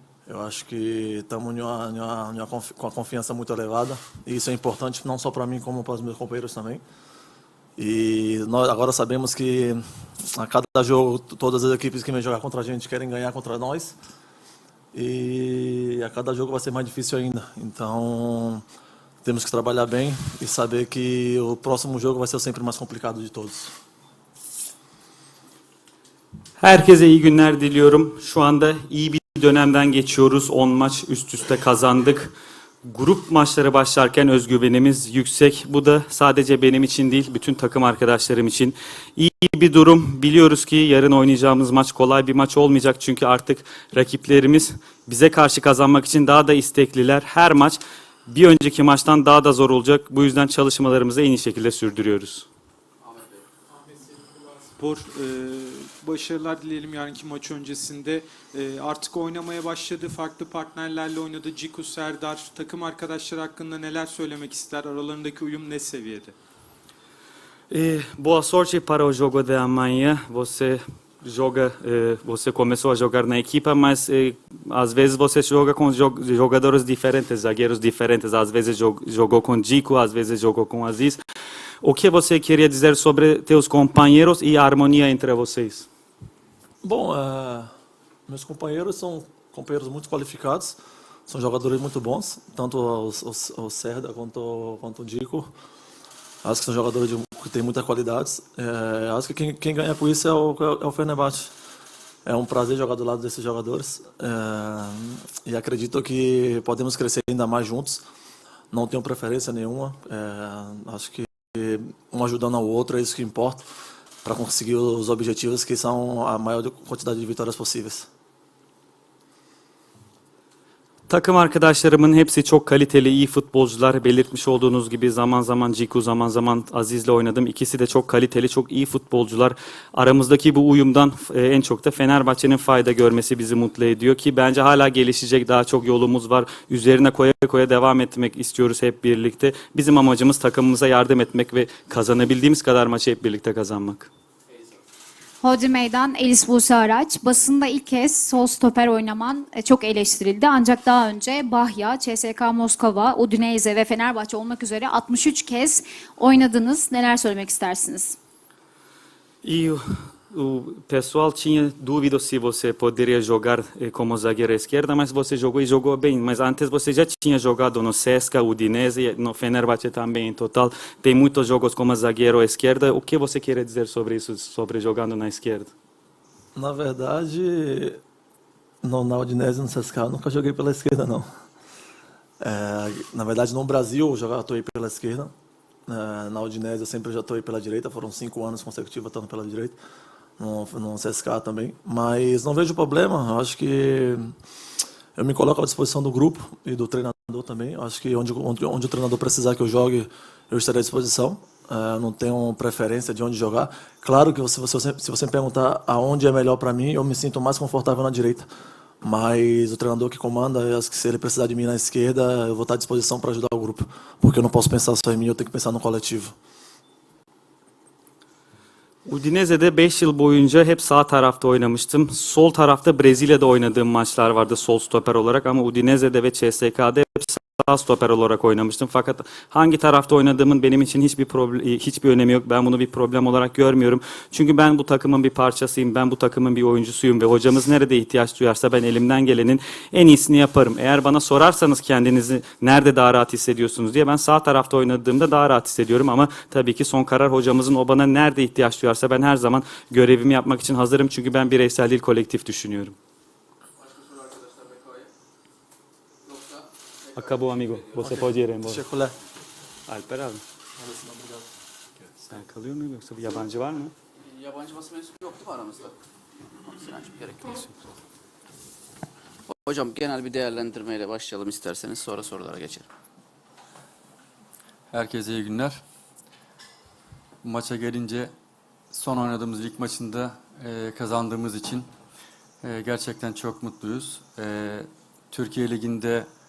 eu acho que estamos com a confiança muito elevada. E isso é importante não só para mim, como para os meus companheiros também. E nós agora sabemos que a cada jogo, todas as equipes que vêm jogar contra a gente querem ganhar contra nós. E a cada jogo vai ser mais difícil ainda. Então, temos que trabalhar bem e saber que o próximo jogo vai ser sempre mais complicado de todos. Herkese iyi günler diliyorum. Şu anda iyi bir dönemden geçiyoruz. 10 maç üst üste kazandık. Grup maçları başlarken özgüvenimiz yüksek. Bu da sadece benim için değil, bütün takım arkadaşlarım için iyi bir durum. Biliyoruz ki yarın oynayacağımız maç kolay bir maç olmayacak. Çünkü artık rakiplerimiz bize karşı kazanmak için daha da istekliler. Her maç bir önceki maçtan daha da zor olacak. Bu yüzden çalışmalarımızı en iyi şekilde sürdürüyoruz. Spor e, başarılar dileyelim yarınki maç öncesinde. E, artık oynamaya başladı. Farklı partnerlerle oynadı. Ciku Serdar takım arkadaşları hakkında neler söylemek ister? Aralarındaki uyum ne seviyede? Eh, boa sorte para o jogo de amanhã. Você joga, eh, você começou a jogar na equipa, mas eh, às vezes você joga com jo- jogadores diferentes, zagueiros diferentes. Às vezes jog- jogou com Dico, às vezes jogou com Aziz. O que você queria dizer sobre teus companheiros e a harmonia entre vocês? Bom, é, meus companheiros são companheiros muito qualificados, são jogadores muito bons, tanto o, o, Serda quanto, quanto o Dico. Acho que são jogadores de- que têm muitas qualidades. É, acho que quem, quem ganha com isso é o, é o Fenerbahçe. É um prazer jogar do lado desses jogadores é, e acredito que podemos crescer ainda mais juntos. Não tenho preferência nenhuma. é, acho que um ajudando ao outro é isso que importa para conseguir os objetivos que são a maior quantidade de vitórias possíveis. Takım arkadaşlarımın hepsi çok kaliteli, iyi futbolcular. Belirtmiş olduğunuz gibi zaman zaman Ciku, zaman zaman Aziz'le oynadım. İkisi de çok kaliteli, çok iyi futbolcular. Aramızdaki bu uyumdan e, en çok da Fenerbahçe'nin fayda görmesi bizi mutlu ediyor ki bence hala gelişecek daha çok yolumuz var. Üzerine koya koya devam etmek istiyoruz hep birlikte. Bizim amacımız takımımıza yardım etmek ve kazanabildiğimiz kadar maçı hep birlikte kazanmak. Hodri Meydan, Elis Buse Araç. Basında ilk kez sol stoper oynaman e, çok eleştirildi. Ancak daha önce Bahya, CSK Moskova, Udinese ve Fenerbahçe olmak üzere 63 kez oynadınız. Neler söylemek istersiniz? E o, pessoal tinha dúvida se você poderia jogar eh, como zagueiro esquerda, mas você jogou e jogou bem. Mas antes você já tinha jogado no Sesca, Udinese, no Fenerbahçe também. Em total, tem muitos jogos como zagueiro esquerda. O que você quer dizer sobre isso, sobre jogando na esquerda? Na verdade, no, na Udinese e no CSKA eu nunca joguei pela esquerda, não. É, na verdade, no Brasil eu já atuei pela esquerda. É, na Udinese eu sempre já atuei pela direita, foram cinco anos consecutivos atuando pela direita. No, no CSKA também. Mas não vejo problema, acho que eu me coloco à disposição do grupo e do treinador também. Acho que onde, onde, onde o treinador precisar que eu jogue, eu estarei à disposição. É, não tenho preferência de onde jogar. Claro que se você, se você me perguntar aonde é melhor para mim, eu me sinto mais confortável na direita. Mas o treinador que comanda, acho que se ele precisar de mim na esquerda, eu vou estar à disposição para ajudar o grupo. Porque eu não posso pensar só em mim, eu tenho que pensar no coletivo. Udinese'de 5 yıl boyunca hep sağ tarafta oynamıştım. Sol tarafta Brezilya'da oynadığım maçlar vardı sol stoper olarak ama Udinese'de ve CSK'da hep sağ stoper olarak oynamıştım. Fakat hangi tarafta oynadığımın benim için hiçbir problem, hiçbir önemi yok. Ben bunu bir problem olarak görmüyorum. Çünkü ben bu takımın bir parçasıyım. Ben bu takımın bir oyuncusuyum ve hocamız nerede ihtiyaç duyarsa ben elimden gelenin en iyisini yaparım. Eğer bana sorarsanız kendinizi nerede daha rahat hissediyorsunuz diye ben sağ tarafta oynadığımda daha rahat hissediyorum ama tabii ki son karar hocamızın o bana nerede ihtiyaç duyarsa ben her zaman görevimi yapmak için hazırım. Çünkü ben bireysel değil kolektif düşünüyorum. Acabou amigo. Você pode ir embora. Teşekkürler. Alper abi. Sen kalıyor mu yoksa bir yabancı var mı? Yabancı basın mensubu yoktu mu aramızda? Sinancım gerek yok. Hocam genel bir değerlendirmeyle başlayalım isterseniz sonra sorulara geçelim. Herkese iyi günler. Maça gelince son oynadığımız lig maçında e, kazandığımız için e, gerçekten çok mutluyuz. E, Türkiye Ligi'nde